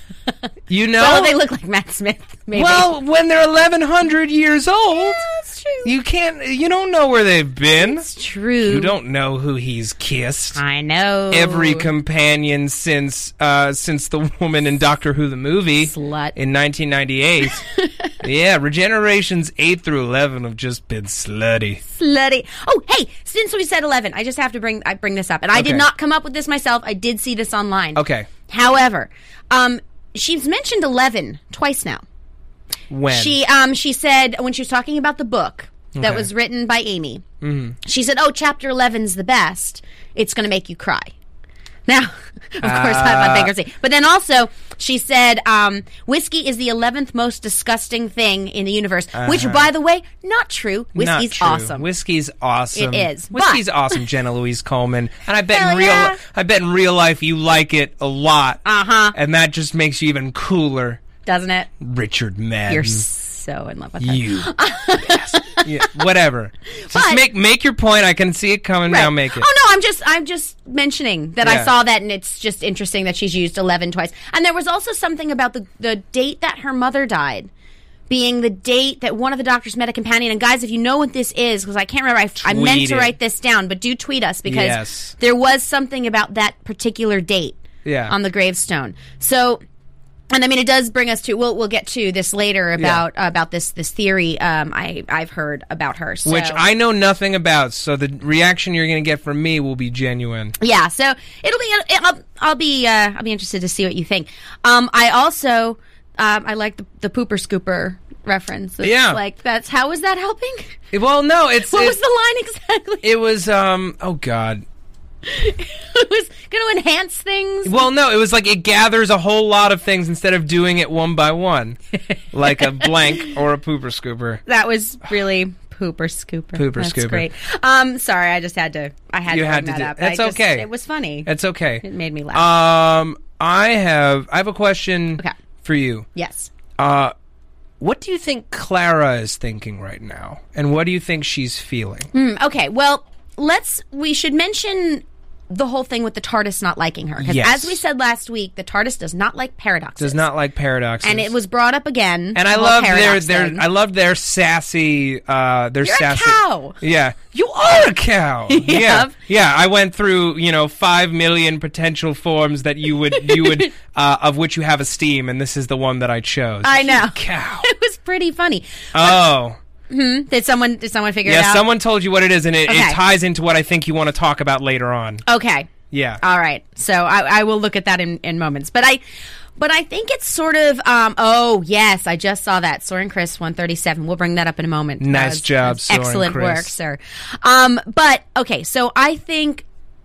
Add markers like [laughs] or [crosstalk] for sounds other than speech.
You know, Oh, they look like Matt Smith. [laughs] Maybe. well when they're eleven hundred years old, that's true. you can't. You don't know where they've been. it's true. You don't know who he's kissed. I know. Every companion since uh, since the woman in Doctor Who the movie Slut. in [laughs] 1998. yeah, regenerations eight through eleven have just been slutty. slutty. Oh, hey! Since we said eleven, I just have to bring I bring this up, and I did Okay. not come up with this myself. I did see this online. Okay, However, um, she's mentioned eleven twice now. when She um she said when she was talking about the book that Okay. Mm-hmm. was written by Amy. She said, "Oh, chapter 11's the best. It's going to make you cry." [laughs] Now, of course, I Ah. thought bankruptcy. But then also, she said, um, "Whiskey is the eleventh most disgusting thing in the universe," which, by the way, not true. Uh-huh. Not Whiskey's true. awesome. Whiskey's awesome. It is, but- Whiskey's awesome, Jenna Louise Coleman. And I bet Hell in real yeah. I bet in real life you like it a lot. Uh-huh. And that just makes you even cooler, Doesn't it? Richard Madden. You're so in love with her. Mm-hmm. [laughs] You. Yes. Yeah, whatever. Just But- make make your point. I can see it coming Right. now, make it. Oh no, I'm just I'm just mentioning that Yeah. I saw that, and it's just interesting that she's used eleven twice. And there was also something about the the date that her mother died. Being the date that one of the doctors met a companion, and guys, if you know what this is, because I can't remember, I, I meant Tweet it. to write this down, but do tweet us because Yes. there was something about that particular date Yeah. on the gravestone. So, and I mean, it does bring us to we'll we'll get to this later about about this this theory um, I I've heard about her, so. Which I know nothing about, so the reaction you're going to get from me will be genuine. Yeah, so it'll be. It, I'll, I'll be. Uh, I'll be interested to see what you think. Um, I also. Um, I like the, the pooper scooper reference. It's Yeah. like that's how is that helping? [laughs] Well, no, it's What it, was the line exactly? [laughs] It, it was um oh god. was going to enhance things. Well, no, it was like it gathers a whole lot of things instead of doing it one [laughs] by one, like a blank or a pooper scooper. that was really pooper scooper. Pooper that's scooper. Great. Um, sorry, I just had to. I had You to had bring to that do- up. that's I just- okay. Uh, It was funny. That's okay. it made me laugh. Um, I have I have a question Okay. for you. yes. Uh, What do you think Clara is thinking right now? And what do you think she's feeling? Mm. Okay, well, let's. We should mention the whole thing with the TARDIS not liking her. Because Yes. as we said last week, the TARDIS does not like paradoxes. Does not like paradoxes. And it was brought up again. And I the whole love their paradox their thing. I love their sassy uh their You're a sassy cow. Yeah. You are a cow. Yeah. [laughs] Yep. Yeah, I went through, you know, 5 million potential forms that you would [laughs] you would uh of which you have esteem and this is the one that I chose. I know. [laughs] Cow. It was pretty funny. Oh. Did someone did someone figure it Yeah, out? someone told you what it is and it, Okay. it ties into what I think you want to talk about later on. Okay. Yeah. All right. So I, I will look at that in, in moments. But I but I think it's sort of um oh yes, I just saw that. Soren Chris one thirty seven. We'll bring that up in a moment. Nice That's- job, that's Soren Excellent Chris. work, sir. Um but okay, so I think